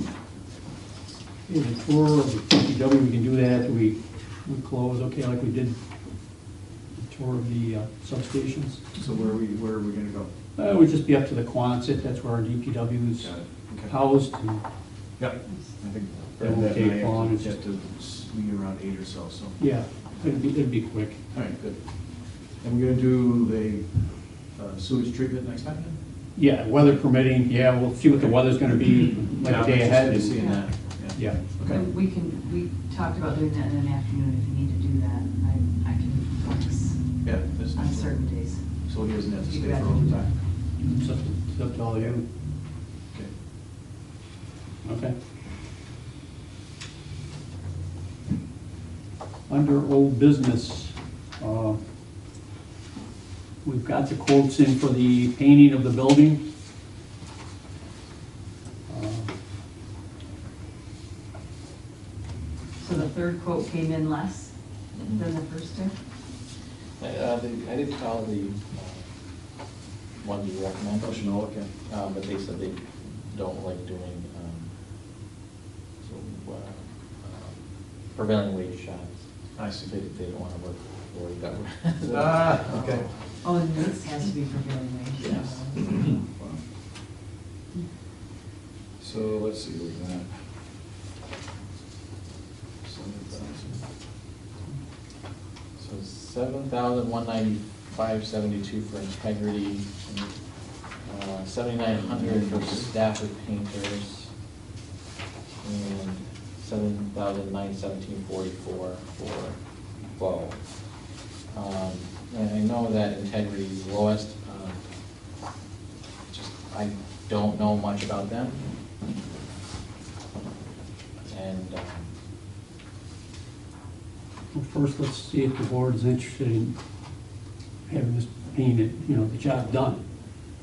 is a tour of the DPW, we can do that after we, we close, okay, like we did the tour of the uh, substations. So where are we, where are we gonna go? Uh, It would just be up to the Quonset, that's where our DPW is Got it. Okay. housed, and Yeah, I think It that won't and I take long, have it's to, have to swing around eight or so, so. Yeah, it'd be, it'd be quick. All right, good. And we're gonna do the uh, sewage treatment next time then? Yeah, weather permitting, yeah, we'll see what the weather's gonna be like a Yeah, I'm day ahead. interested in and- Seeing that, yeah. Yeah, Okay, And We can, we talked about doing that in an afternoon if we need to do that. I, I can flex yeah. that's- on certain days. So he doesn't have to You stay for bet. overtime. it's up to, it's up to all of you, Okay. okay? Under old business, uh, we've got the quotes in for the painting of the building. Uh, So the third quote came in less than the first two? Uh, they- I did call the uh, one you recommend, Professional, okay. um, but they said they don't like doing um, so, uh, um, prevailing wage jobs. I So see. They they don't want to work for that. Ah, okay. Oh, and this has to be prevailing wage. Yes. Wow. So let's see, we got. Seven thousand. So seven thousand one ninety-five seventy-two for integrity, uh, seventy-nine hundred for staff of painters, and seven thousand nine seventeen forty-four for Bo. Um, And I know that integrity is lowest, um, just, I don't know much about them. And, um, Well, First, let's see if the board is interested in having this painted, you know, the job done.